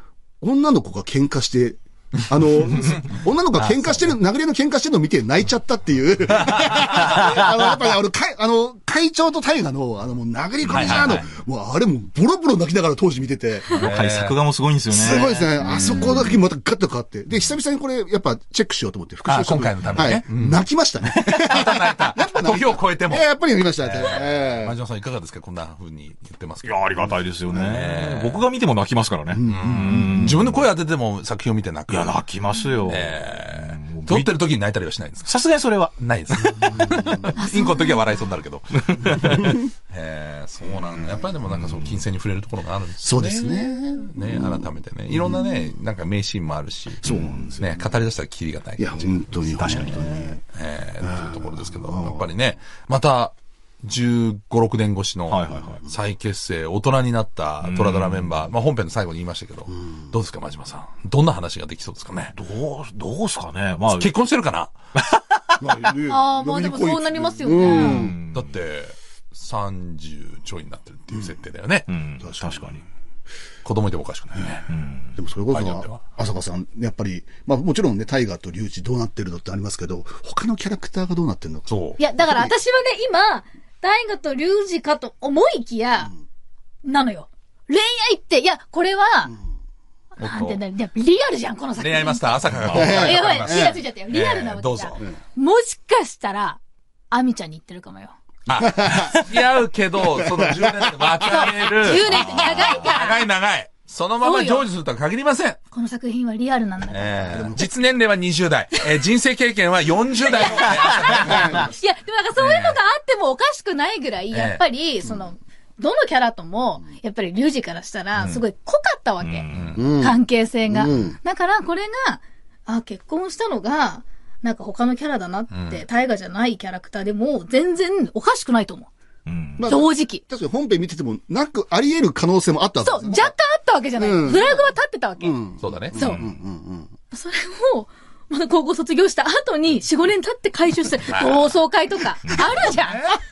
女の子が喧嘩して、あの、女の子が喧嘩してる、殴り合いの喧嘩してるのを見て泣いちゃったっ ていう。あの、やっぱりあの、かいあの会長と大河の、あの、もう殴り込みじゃーの、もうあれもうボロボロ泣きながら当時見てて。あの回作画もすごいんですよね。すごいですね。あそこだけまたガッと変わって。で、久々にこれ、やっぱチェックしようと思って、復習あした今回のためにねはいうん泣きまし たね。時を超えてえもー。 やっぱり泣きましたね。えマジさんいかがですかこんな風に言ってますいけど。や、ありがたいですよね。僕が見ても泣きますからね。うん。自分で声当てても作品を見て泣く。いや、泣きますよ。えー撮ってる時に泣いたりはしないんですかさすがにそれは。ないです。インコの時は笑いそうになるけど。えーそうなんだ。やっぱりでもなんかそう、金銭に触れるところがあるんですそうですね。ね、改めてね。いろんなね、なんか名シーンもあるし。そうなんですね。語り出したらキリがない い。や、本当に。確かに。えー、というところですけど、やっぱりね、また、15、6年越しのはいはいは再結成、大人になったトラドラメンバー、まあ本編の最後に言いましたけど、どうですか、真島さん。どんな話ができそうですかね。どう、どうすかね。まあ、結婚してるかなああ、まあでもそうなりますよね。だって、30ちょいになってるっていう設定だよね。うん、確かに。子供いてもおかしくないね。でもそれこアイドルではそ、浅香さん、やっぱり、まあもちろんね、タイガーとリュウジどうなってるのってありますけど、他のキャラクターがどうなってるのか。そいや、だから私はね、今、大河と龍二かと思いきや、なのよ。恋愛って、いや、これは、う。なんて言うんだろういやリアルじゃん、この作恋品。愛マスター、朝香が。いやばい、わか火りがまつすいちゃったよ。リアルなえーわけどうだぞ。もしかしたら、アミちゃんに言ってるかもよ。あ、付き合うけど、その10年で別 れる。 10年って長いから。長い長い。そのまま成就するとは限りません。この作品はリアルなんだから。えー実年齢は20代。えー人生経験は40代の、ね、いや、でもなんかそういうのがあってもおかしくないぐらい、ええやっぱり、その、どのキャラとも、やっぱりリュウジからしたら、すごい濃かったわけ。うん。関係性がうん。だからこれが、あ、結婚したのが、なんか他のキャラだなって、大河じゃないキャラクターでも、全然おかしくないと思うん。まう。あ正直。確かに本編見てても、なくあり得る可能性もあったわけそう、若干あったわけじゃない。うんフラグは立ってたわけ。うん。そうだね。そう。うんうんそれを、まだ高校卒業した後に、4、5年経って回収する、同窓会とか、あるじゃん。